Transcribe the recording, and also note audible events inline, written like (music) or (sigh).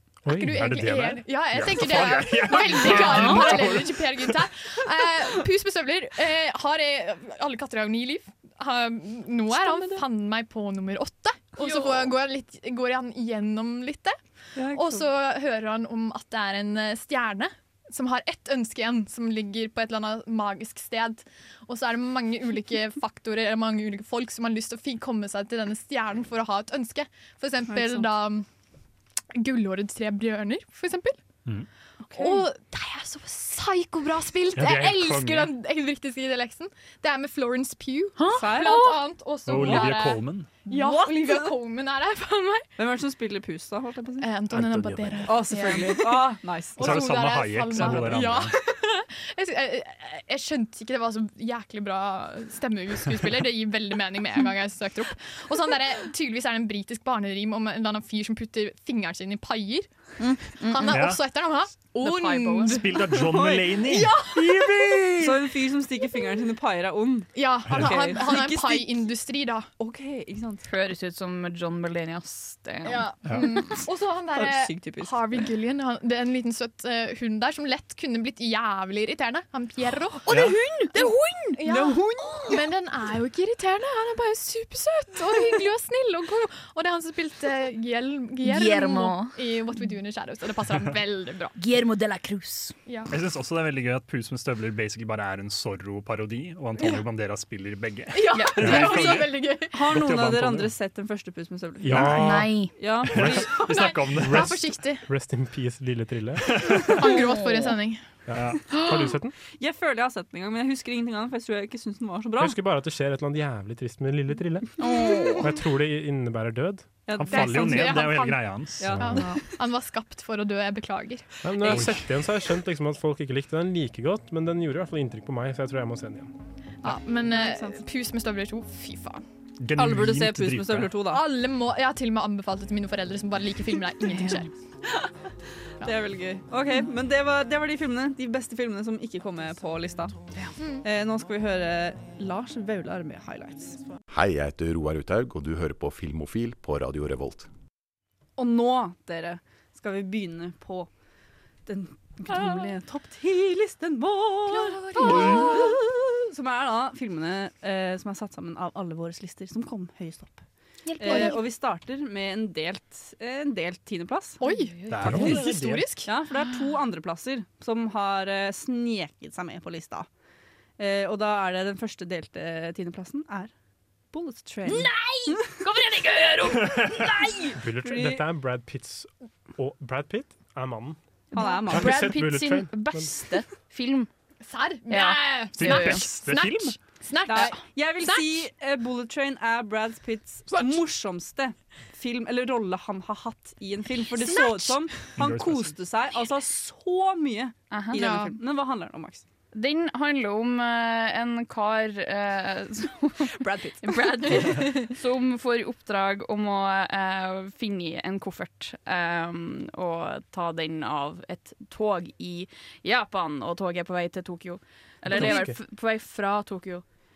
Oi, Ikke du er det egentlig det det er? enig? Ja, jeg Ja, tenker det faen, er jeg- veldig klare paralleller til Per Gynt her. Eh, Pus med støvler eh, har eh, Alle katter har jo ni liv. Ha, nå er han faen meg på nummer åtte. Og så går han- går han, litt, går han gjennom litt det. Og så hører han om at det er en eh, stjerne som har ett ønske igjen, som ligger på et eller annet magisk sted. Og så er det mange (laughs) ulike faktorer eller mange ulike folk som har lyst til å fi- komme seg til denne stjernen for å ha et ønske. For Ja, ikke eksempel sant. da mm, Gullhårets tre bjørner, for eksempel. Og det er så psykobra spilt! Mm. Ja, det er jeg helt elsker den konge. den britiske dialekten. Det er med Florence Pugh, Serr? blant annet. Og så Og er Olivia det- Colman. Ja, Olivia Colman er der, faen meg. Hvem er det som spiller pus, da? Holdt jeg på å si. Antonina Banderas. Å, selvfølgelig. Ah, nice. Og så er det Solveig Salma er Hayek. Salma. Som er Ja. ja. (laughs) Jeg, sy- jeg, jeg- jeg skjønte ikke det var så jæklig bra stemmeskuespiller. Det gir veldig mening med en gang jeg søkte opp. Og sånn derre- Tydeligvis er det en britisk barnerim om en eller annen fyr som putter fingeren sin i paier. Han er Ja. også etter ham. Mm, The Pie Bowl. Ond! Spilt av (laughs) John Mulaney. Så en fyr som stikker fingeren sin i paier, er ond? Ja, han, Ok. han, han er en Ikke stikk. paiindustri, da. OK, ikke sant. Høres ut som John Mulaney, ass. Det er- Mm. Og så han Bare derre Sykt typisk. Harvey Gillian, han, det er en liten søt eh, hund der som lett kunne blitt jævlig irriterende. Han Pierro. det er hund! Det er hund! Ja. Men den er jo ikke irriterende. Han er bare supersøt og hyggelig og snill. Og, god. og det er han som spilte Guillermo, Guillermo Guillermo. i What We Do in the Shadows, og det passer ham veldig bra. Guillermo de la Cruz. Ja. Jeg synes også det er veldig gøy at Pus med støvler basically bare er en Zorro-parodi, og Antonio Banderas spiller (laughs) begge. (laughs) Ja, Ja, det er også konge. veldig gøy. Har Godt noen jobba, av dere Antonio. andre sett Den første pus med støvler? Ja. Nei. Ja, fordi Vi snakket om det. Vær forsiktig. Rest in peace, lille (gasps) Trille. Han gråt forrige sending. Ja. Har du sett den? jeg føler jeg har sett den en gang, men jeg husker ingenting av den. For jeg tror jeg ikke syns den var så bra. Jeg husker bare at det skjer et eller annet jævlig trist med lille Trille. Og jeg tror det innebærer død. Ja, Han det er faller jo sant. ned, det sant, er jo hele han- greia hans. Ja. Ja. Han var skapt for å dø, jeg beklager. Nei, men når jeg har sett den, så har jeg skjønt liksom at folk ikke likte den like godt, men den gjorde i hvert fall inntrykk på meg, så jeg tror jeg må se den igjen. Ja, men eh, Ikke sant. Pus med støvler 2, fy faen. Genuint Alle burde se Pus dritbra. med støvler 2, da. Alle må, Jeg har til og med anbefalt det til mine foreldre, som bare liker filmer der ingenting skjer. Det er veldig gøy. Ok, men det var, det var de filmene, de beste filmene som ikke kom med på lista. Eh, nå skal vi høre Lars Vaular med highlights. Hei, jeg heter Roar Uthaug, og du hører på Filmofil på Radio Revolt. Og nå, dere, skal vi begynne på den gnommelige topp ti-listen vår! Som er da filmene eh, som er satt sammen av alle våre lister, som kom høyest opp. Eh, og vi starter med en delt, eh, en delt tiendeplass. Oi! Det er jo- Litt historisk. Ja, for det er to andreplasser som har eh, sneket seg med på lista. Eh, og da er det den første delte eh, tiendeplassen er Bullet Train. Bullet Train. Fordi- Dette er Brad Pitts Og Brad Pitt er mannen. Han er Jeg har mann. ikke Brad sett Pitt Bullet sin Train. beste film. Serr? Ja. Nei! Sin Jo, jo. beste Snatch. film? Snert. Det er, jeg vil Snatch! si eh, Bullet Train er Brad Pitts morsomste film, eller rolle han har hatt i en film. For det så ut som han koste seg altså så mye Aha. i denne Ja. filmen. Men hva handler den om, Max? Den handler om eh, en kar eh, (laughs) Brad Pitt. Brad Pitt, som får i oppdrag om å eh, finne en koffert em, og ta den av et tog i Japan, og toget er på vei til Tokyo. Eller det er vel f- på vei fra Tokyo.